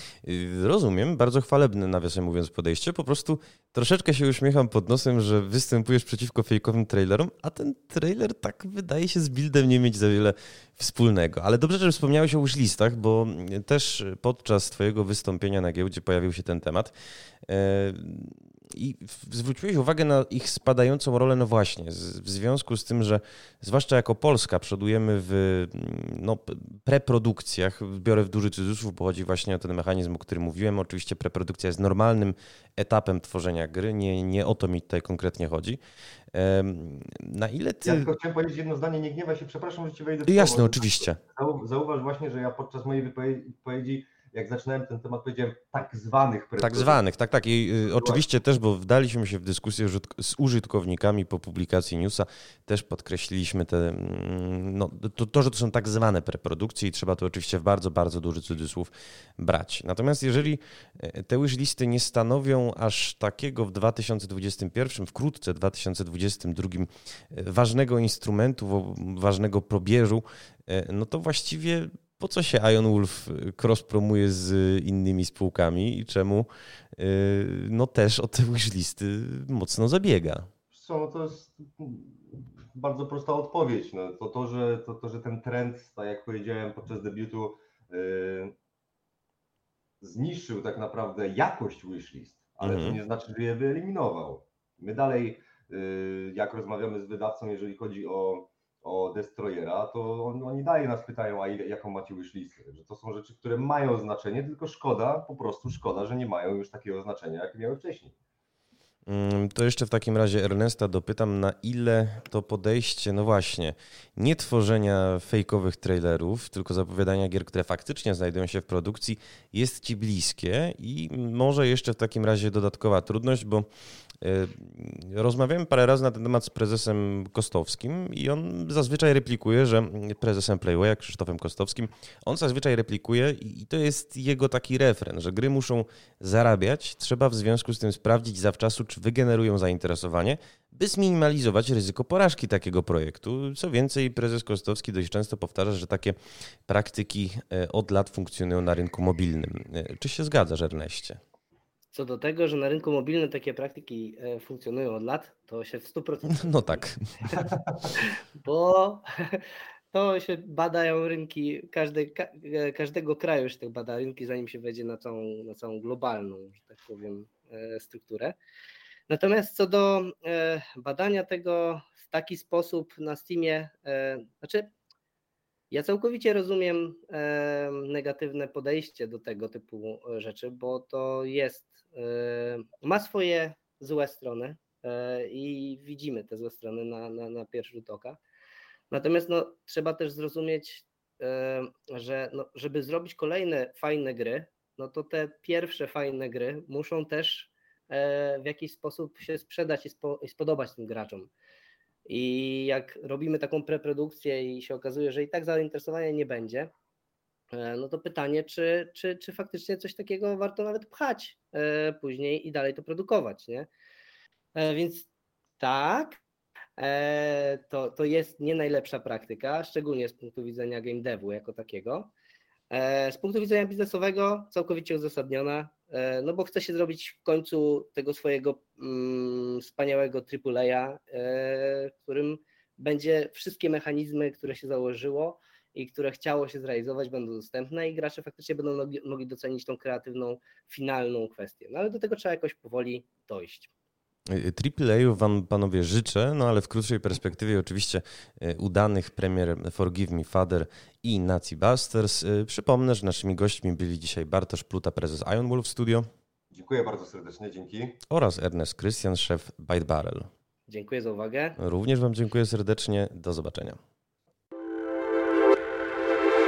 Rozumiem, bardzo chwalebne nawiasem mówiąc podejście, po prostu troszeczkę się uśmiecham pod nosem, że występujesz przeciwko fejkowym trailerom, a ten trailer tak wydaje się z buildem nie mieć za wiele wspólnego. Ale dobrze, że wspomniałeś o wishlistach, bo też podczas Twojego wystąpienia na giełdzie pojawił się ten temat. I zwróciłeś uwagę na ich spadającą rolę, no właśnie, w związku z tym, że zwłaszcza jako Polska przodujemy w no, preprodukcjach, biorę w duży cudzysłów, bo chodzi właśnie o ten mechanizm, o którym mówiłem. Oczywiście preprodukcja jest normalnym etapem tworzenia gry, nie, nie o to mi tutaj konkretnie chodzi. Na ile ty... Ja tylko chciałem powiedzieć jedno zdanie, nie gniewaj się, przepraszam, że ci wejdę w Jasne, słowo. oczywiście. Zauważ właśnie, że ja podczas mojej wypowiedzi jak zaczynałem ten temat, powiedziałem tak zwanych Tak zwanych, tak, tak. I y, oczywiście też, bo wdaliśmy się w dyskusję z użytkownikami po publikacji newsa, też podkreśliliśmy te, mm, no, to, to, że to są tak zwane preprodukcje i trzeba to oczywiście w bardzo, bardzo duży cudzysłów brać. Natomiast jeżeli e, te wishlisty nie stanowią aż takiego w 2021, wkrótce 2022 e, ważnego instrumentu, ważnego probierzu, e, no to właściwie po co się Ion Wolf cross-promuje z innymi spółkami i czemu y, no też o te wishlisty mocno zabiega? Co, no to jest bardzo prosta odpowiedź. No, to, to, że, to, to, że ten trend, tak jak powiedziałem podczas debiutu, yy, zniszczył tak naprawdę jakość wishlist, ale to mhm. nie znaczy, że je wyeliminował. My dalej, yy, jak rozmawiamy z wydawcą, jeżeli chodzi o o Destroyera, to on, oni dalej nas pytają, a jaką macie wishlistę, że to są rzeczy, które mają znaczenie, tylko szkoda, po prostu szkoda, że nie mają już takiego znaczenia, jakie miały wcześniej. Mm, to jeszcze w takim razie Ernesta dopytam, na ile to podejście, no właśnie, nie tworzenia fejkowych trailerów, tylko zapowiadania gier, które faktycznie znajdują się w produkcji, jest Ci bliskie i może jeszcze w takim razie dodatkowa trudność, bo rozmawiałem parę razy na ten temat z prezesem Kostowskim i on zazwyczaj replikuje, że prezesem Playwaya, Krzysztofem Kostowskim, on zazwyczaj replikuje i to jest jego taki refren, że gry muszą zarabiać, trzeba w związku z tym sprawdzić zawczasu, czy wygenerują zainteresowanie, by zminimalizować ryzyko porażki takiego projektu. Co więcej, prezes Kostowski dość często powtarza, że takie praktyki e, od lat funkcjonują na rynku mobilnym. Czy się zgadzasz, Erneście? Co do tego, że na rynku mobilnym takie praktyki e, funkcjonują od lat, to się w 100%. No tak. Bo to się badają rynki każdej, e, każdego kraju, się tak bada rynki, zanim się wejdzie na całą, na całą globalną, że tak powiem, e, strukturę. Natomiast co do badania tego w taki sposób na Steamie, znaczy ja całkowicie rozumiem negatywne podejście do tego typu rzeczy, bo to jest ma swoje złe strony e, i widzimy te złe strony na, na, na pierwszy rzut oka. Natomiast no, trzeba też zrozumieć, że no, żeby zrobić kolejne fajne gry, no to te pierwsze fajne gry muszą też e, w jakiś sposób się sprzedać i, spo, i spodobać tym graczom. I jak robimy taką preprodukcję i się okazuje, że i tak zainteresowania nie będzie, E, no to pytanie, czy, czy, czy faktycznie coś takiego warto nawet pchać e, później i dalej to produkować, nie? E, więc tak, to, to jest nie najlepsza praktyka, szczególnie z punktu widzenia game devu jako takiego. Z punktu widzenia biznesowego całkowicie uzasadniona, no bo chce się zrobić w końcu tego swojego mm, wspaniałego AAA, w którym będzie wszystkie mechanizmy, które się założyło, i które chciało się zrealizować, będą dostępne i gracze faktycznie będą mogli docenić tą kreatywną, finalną kwestię. No ale do tego trzeba jakoś powoli dojść. AAA Wam panowie życzę, no ale w krótszej perspektywie oczywiście e, udanych premier Forgive Me Father i Nazi Busters. E, przypomnę, że naszymi gośćmi byli dzisiaj Bartosz Pluta, prezes Iron Wolf Studio. Dziękuję bardzo serdecznie, dzięki. Oraz Ernest Christian, szef Byte Barrel. Dziękuję za uwagę. Również Wam dziękuję serdecznie. Do zobaczenia.